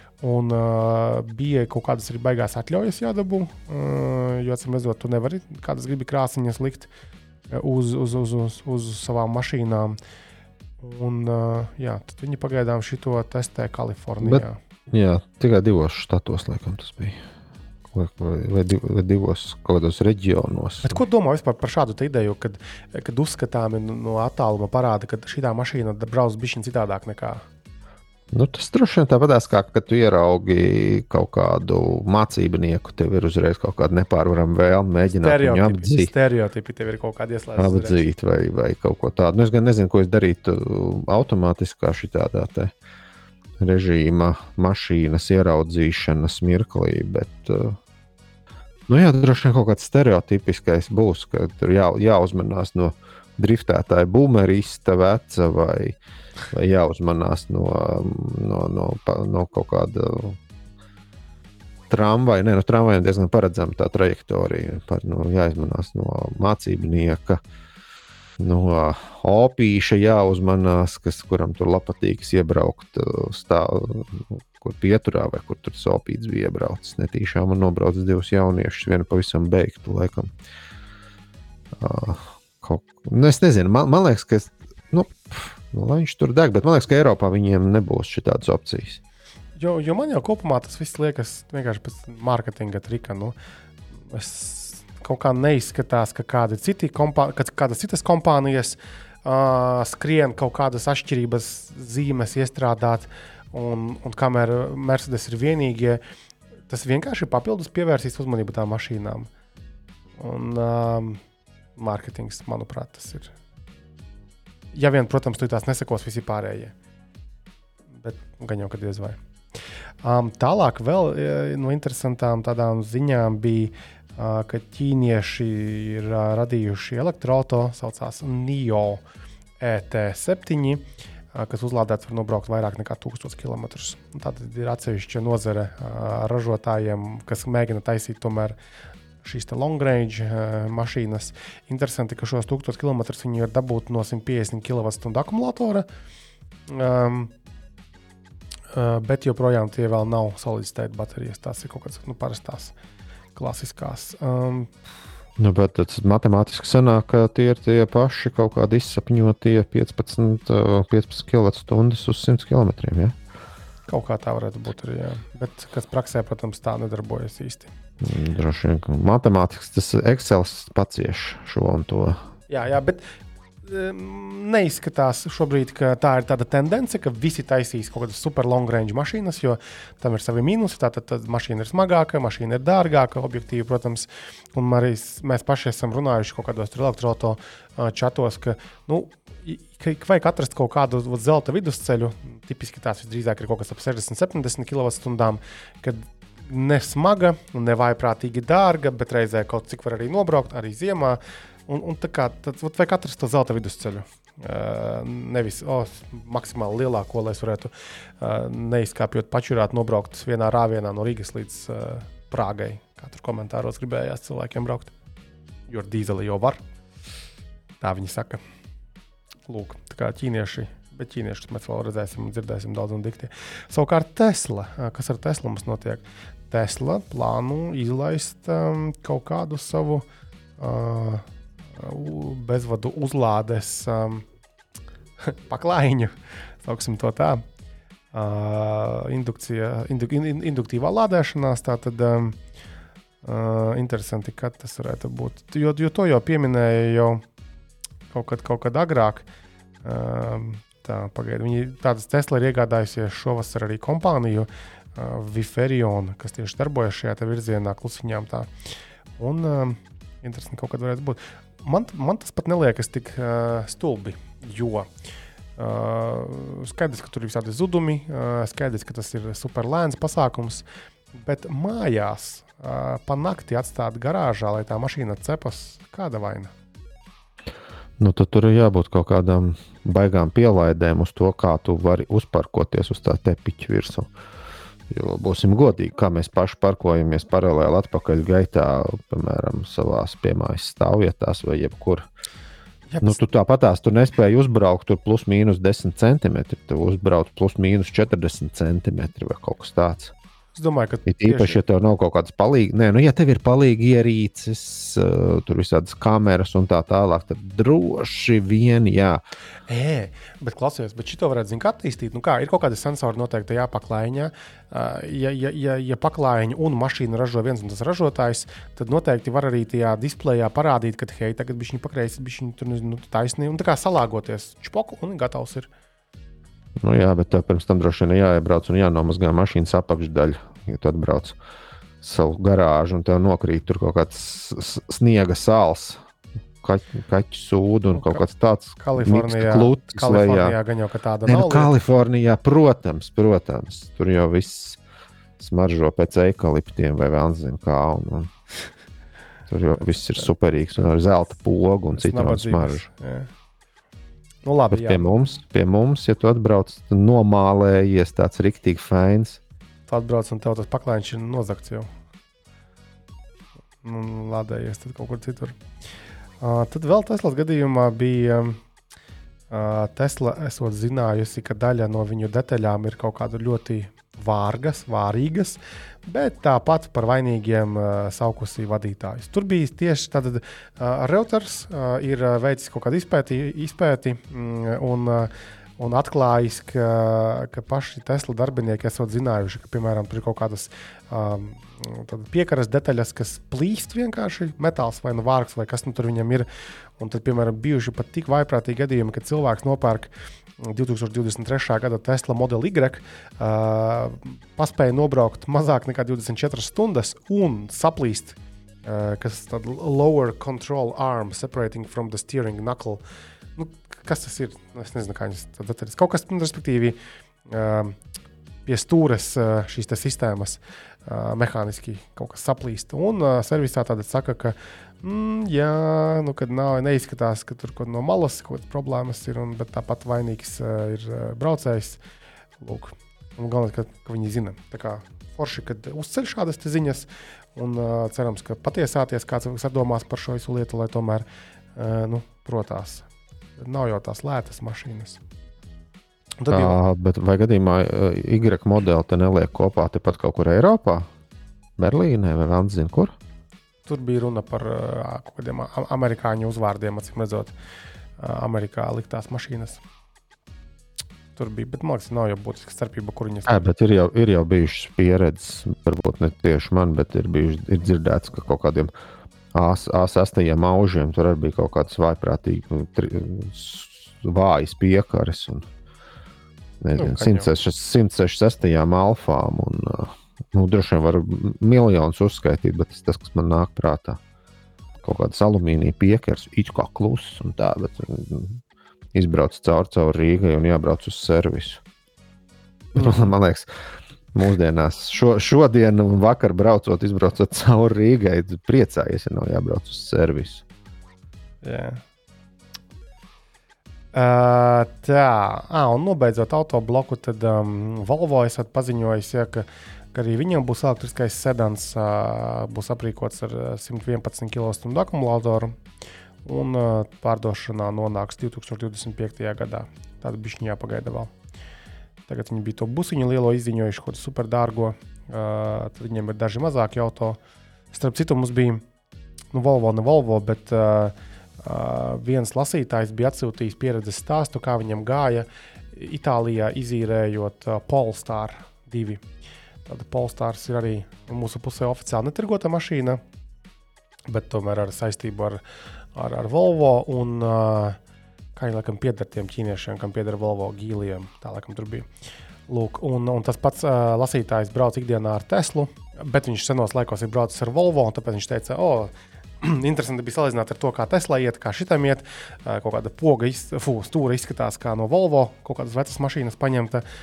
Un uh, bija kaut kādas arī baigās atļaujas jādabū, uh, jo, atcīm redzot, tu nevari kādas gribi krāsiņas likt uz, uz, uz, uz, uz savām mašīnām. Un, uh, jā, tad viņi pagaidām šo testē Kalifornijā. Bet... Jā, tikai divos štatos, laikam, tas bija. Vai, vai, vai, div, vai divos kaut kādos reģionos. Bet ko domā vispār par šādu ideju, kad, kad uzskatāmi no attāluma parāda, ka šī mašīna brauc bišķiņ citādāk nekā Nu, tas droši vien tāpat kā, kad tu ieraugi kaut kādu mācībnieku, tev ir uzreiz kaut kāda nepārvarama vēlme mēģināt viņu stereotipi. apdzīt. Stereotipi tev ir kaut kādi ieslēgti. Apdzīt vai, vai kaut ko tādu. Nu, es gan nezinu, ko es darītu automātiskā šitādā te režīma mašīnas ieraudzīšanas mirklī, bet uh, nu, jā, droši vien kaut kāds stereotipiskais būs, ka tur jā, jāuzmanās no driftētāja boomerista veca vai, vai jāuzmanās no, no, no, pa- no kaut kāda tramvaju, ne, no tramvajiem diezgan paredzama tā trajektorija. Par, nu, jāizmanās no mācībnieka, no opīša jāuzmanās, kas, kuram tur patīk iebraukt stāv, kur pieturā vai kur tur sopīts bija iebraucis. Netīšām un nobraucis divus jauniešus, vienu pavisam beigtu laikam. Uh, kaut, nu, es nezinu, man, man liekas, ka nu, nu, viņš tur deg, bet man liekas, ka Eiropā viņiem nebūs šādas opcijas. Jo, jo man jau kopumā tas viss liekas vienkārši pēc mārketinga trika. Nu, es kaut kā neizskatās, ka kāda citi kompā, kādas citas kompānijas uh, skrien kaut kādas atšķirības zīmes iestrādāt, un, un kamēr Mercedes ir vienīgie, tas vienkārši papildus pievērsīs uzmanību tām mašīnām. Un um, mārketings, manuprāt, tas ir. Ja vien, protams, tu tās nesakos visi pārējie. Bet gan jau, kad diez vai. Um, tālāk vēl no interesantām tādām ziņām bija, uh, ka ķīnieši ir uh, radījuši elektroautorātu, saucās NIO ET7, uh, kas uzlādēts var nobraukt vairāk nekā 1000 km. Tad ir atsevišķa nozare uh, ražotājiem, kas mēģina taisīt tomēr šīs long range uh, mašīnas. Interesanti, ka šos 1000 km viņi var dabūt no 150 kWh akumulatora. Um, Uh, bet joprojām tie vēl nav solid state baterijas. Tās ir kaut kādas nu, parastās, klasiskās. Um, Nu, bet tas matemātiski sanāk, ka tie ir tie paši kaut kādi izsapņotie 15, 15 kWh uz 100 km. Ja? Kaut kā tā varētu būt arī. Jā. Bet kas praksē, protams, tā nedarbojas īsti. Mm, droši vien, matemātiski tas Excel pats cieš šo un to. Jā, jā, bet neizskatās šobrīd, ka tā ir tāda tendence, ka visi taisīs kaut kādas super long range mašīnas, jo tam ir savi mīnusi. Tātad tā mašīna ir smagāka, mašīna ir dārgāka, objektīvi, protams. Un arī mēs paši esam runājuši kaut kādos elektroautorāta čatos, ka, nu, ka vajag atrast kaut kādu zelta vidusceļu. Tipiski tās visdrīzāk ir kaut kas ap 60, 70 kWh. Kad nesmaga un nevaiprātīgi dārga, bet reizē kaut cik var arī nobraukt, arī ziemā. Un, un tā kā tad vajag atrast to zelta vidusceļu. Uh, nevis oh, maksimāli lielāko, lai es varētu uh, neizkāpjot pačurāt, nobraukt vienā rāvienā no Rīgas līdz uh, Prāgai. Kā tur komentāros gribējās cilvēkiem braukt. Jo ar dīzeli jau var. Tā viņi saka. Lūk, tā kā ķīnieši bet ķīniešus mēs vēl redzēsim un dzirdēsim daudz un dikti. Savukārt Tesla, kas ar Teslu mums notiek? Tesla plāno izlaist um, kaut kādu savu uh, bezvadu uzlādes um, paklājiņu, sauksim to tā. Uh, indukcija, indu, in, induktīvā lādēšanās. Tātad um, uh, interesanti, kad tas varētu būt. Jo, jo to jau pieminēja jau kaut kad, kaut kad agrāk. Um, tā, pagaid, viņi tādas Tesla ir iegādājusies šovasar arī kompāniju uh, Viferion, kas tieši darbojas šajā virzienā, klusiņām. Tā. Un um, interesanti, kaut kad varētu būt man, man tas pat neliekas tik uh, stulbi. Jo uh, skaidrs, ka tur ir visādi zudumi, uh, skaidrs, ka tas ir super lēns pasākums, bet mājās uh, pa nakti atstāt garāžā, lai tā mašīna cepas, kāda vaina? Nu, tad tur ir jābūt kaut kādām baigām pielaidēm uz to, kā tu vari uzparkoties uz tā tepiņa virsmu. Uh, Jo būsim godīgi, kā mēs paši parkojamies paralēli atpakaļ gaitā, piemēram, savā piemājas stāvvietās vai jebkur. Jā, nu, tu tāpatās tu nespēji uzbraukt tur plus mīnus 10 centimetri. Tu uzbrauc plus mīnus 40 centimetri vai kaut kas tāds. Es domāju, ka ir īpaši, ja tev nav kaut kādas palīgas, nē, nu, ja tev ir palīgi ierīces, uh, tur visādas kameras un tā tālāk, tad droši vien, jā. E, bet klausies, bet šito varētu zināt, attīstīt. Nu, kā, ir kaut kādi sensori noteikti jāpaklājiņā. Uh, ja, ja, ja, ja paklājiņu un mašīnu ražo viens un tas ražotājs, tad noteikti var arī tajā displejā parādīt, ka, hei, tagad viņš pakreis, viņš tur nu, taisnība un tā kā salāgoties. Čpoku un gatavs ir. Nu, jā, bet tev pirms tam droši vien jāiebrauc un jānomazgā mašīnas apakšdaļa, ja tu atbrauc savu garāžu un tev nokrīt tur kaut kāds sniega sāls. Kaķu, kaķu sūdu un kaut kāds tāds - Kalifornijā. Klutis, Kalifornijā jā. gan jau tāda nav. Nu, Kalifornijā, protams, protams, tur jau viss smaržo pēc eikaliptiem vai vēl nezinu kā. Un, un. Tur jau viss ir superīgs un ar zelta pogu un citu smaržu. Jā. Nu, labi, pie mums, pie mums, ja tu atbrauc, tad nomālējies tāds rīktīgi fēns. tu atbrauc un tev tas paklājiņš ir nozagts jau. Un lādējies tad kaut kur citur. Uh, tad vēl Teslas gadījumā bija uh, Tesla, esot zinājusi, ka daļa no viņu detaļām ir kaut kāda ļoti vārgas, vārīgas, bet tāpat par vainīgiem uh, saukusi vadītājus. Tur bija tieši tāds uh, Reuters, uh, ir veicis kaut kādu izpēti, izpēti mm, un, uh, un atklājis, ka, ka paši Tesla darbinieki esat zinājuši, ka, piemēram, tur ir kaut kādas um, piekaras detaļas, kas plīst vienkārši metāls vai nu vārks, vai kas nu tur viņam ir. Un tad, piemēram, bijuši pat tik vaiprātīgi gadījumi, kad cilvēks nopērk 2023. gada Tesla Model Y, uh, paspēja nobraukt mazāk nekā 24 stundas un saplīst. Uh, kas tāds lower control arm separating from the steering knuckle. Nu, kas tas ir? Es nezinu, kā viņas tā detaļas. Kaut kas, nu, respektīvi, uh, pie stūres uh, šīs sistēmas uh, mehāniski kaut kas saplīst. Un uh, servisā tāda saka, ka mm, jā, nu, kad nav, neizskatās, ka tur kaut no malas kaut kādas problēmas ir, un, bet tāpat vainīgs ir braucējs. Lūk, un galvenais, ka, ka viņi zina. Tā kā forši, kad uzceļ šādas ziņas, un uh, cerams, ka patiesāties kāds domās par šo visu lietu, lai tomēr uh, nu, protās nav jau tās lētas mašīnas. Tā, jau... bet vai gadījumā Y modeli te neliek kopā tepat kaut kur Eiropā? Berlīnē vai vēl nezinu, kur? Tur bija runa par uh, kaut kādiem amerikāņu uzvārdiem, acīm redzot, Amerikā liktās mašīnas. Tur bija, bet man liekas, nav jau būtiska starpība, kur viņas. Bet ir jau, ir jau bijušas pieredzes, varbūt ne tieši man, bet ir, bijuši, ir dzirdēts, ka kaut kādiem uh, A6 aužiem tur arī bija kaut kāds vaiprātīgs, nu, vājas piekares. Un, nezinu, nu, 166 alfām. Un, nu, droši vien var miljonus uzskaitīt, bet tas, tas kas man nāk prātā. Kaut kāds alumīnija piekars, it kā kluss un tā, bet izbrauc caur, caur Rīgai un jābrauc uz servisu. Mm. man liekas, mūsdienās. Šo, šodien, vakar braucot, izbraucot cauri Rīgai, priecājies, ja nav jābrauc uz servisu. Jā. Uh, tā, ah, un nobeidzot autobloku, tad um, Volvo esat paziņojis, ja, ka, ka arī viņam būs elektriskais sedans, uh, būs aprīkots ar 111 kWh akumulātoru un uh, pārdošanā nonāks 2025. gadā. Tāda bišķiņā jāpagaida vēl. Tagad viņi bija to busiņu lielo izziņojuši, ko super dārgo. Uh, tad viņiem ir daži mazāki auto. Starp citu, mums bija nu, Volvo, ne Volvo, bet uh, uh, viens lasītājs bija atsūtījis pieredzes stāstu, kā viņam gāja Itālijā izīrējot uh, Polestar 2. Tāda Polestars ir arī mūsu pusē oficiāli netirgota mašīna, bet tomēr ar saistību ar, ar, ar Volvo. Un, uh, kā jau laikam pieder tiem ķīniešiem, kam pieder Volvo gīliem. Tā laikam tur bija. Lūk, un, un tas pats uh, lasītājs brauc ikdienā ar Teslu, bet viņš senos laikos ir braucis ar Volvo, un tāpēc viņš teica, o, oh, interesanti bija salīdzināt ar to, kā Tesla iet, kā šitam iet. Kaut kāda poga, iz, fū, stūra izskatās kā no Volvo, kaut kādas vecas mašīnas paņemta.